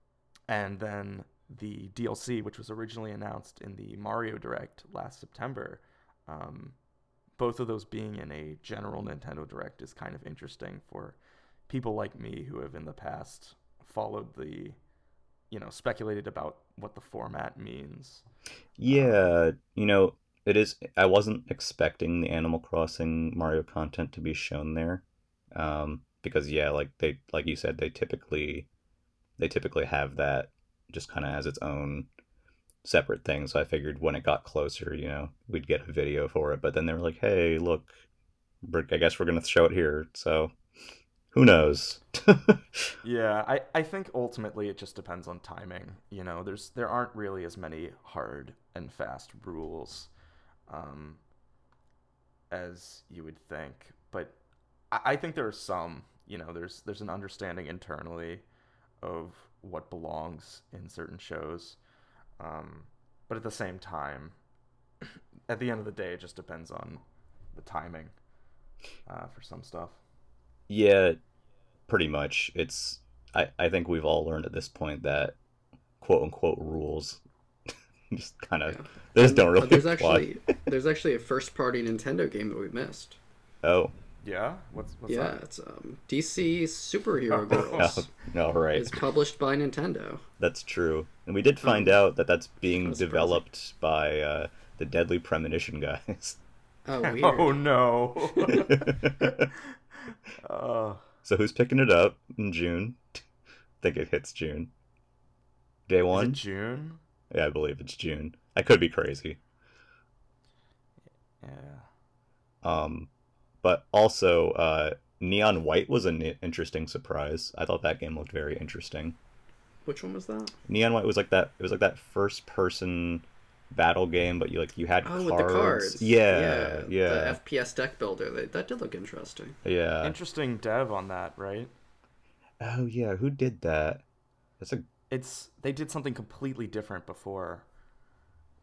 and then the DLC, which was originally announced in the Mario Direct last September, um, both of those being in a general Nintendo Direct is kind of interesting for people like me who have in the past followed the, you know, speculated about what the format means. yeah, you know, it is. I wasn't expecting the Animal Crossing Mario content to be shown there, um, because yeah, like they, like you said, they typically, they typically have that just kind of as its own separate thing. So I figured when it got closer, you know, we'd get a video for it. But then they were like, "Hey, look, I guess we're gonna show it here." So who knows? Yeah, I, I think ultimately it just depends on timing. You know, there's there aren't really as many hard and fast rules um, as you would think, but I, I think there are some. You know, there's there's an understanding internally of what belongs in certain shows. Um, but at the same time, at the end of the day, it just depends on the timing uh, for some stuff. Yeah, pretty much. It's I, I think we've all learned at this point that quote unquote rules just kind of Yeah. they just don't really There's apply. actually there's actually a first party Nintendo game that we missed. Oh, Yeah, what's what's yeah, that? it's um, DC Superhero Oh. Girls. no, right. It's published by Nintendo. That's true. And we did find out that that's being kinda surprising. developed by uh, the Deadly Premonition guys. Oh, weird. Oh no. uh, so who's picking it up in June? I think it hits June. Day is it one? June? Yeah, I believe it's June. I could be crazy. Yeah. Um, but also, uh, Neon White was an interesting surprise. I thought that game looked very interesting. Which one was that? Neon White was like that. It was like that first person battle game, but you like you had Oh, cards. with the cards. Yeah, yeah, The FPS deck builder. They, that did look interesting. yeah. Interesting dev on that, right? Oh yeah, who did that? That's a It's they did something completely different before.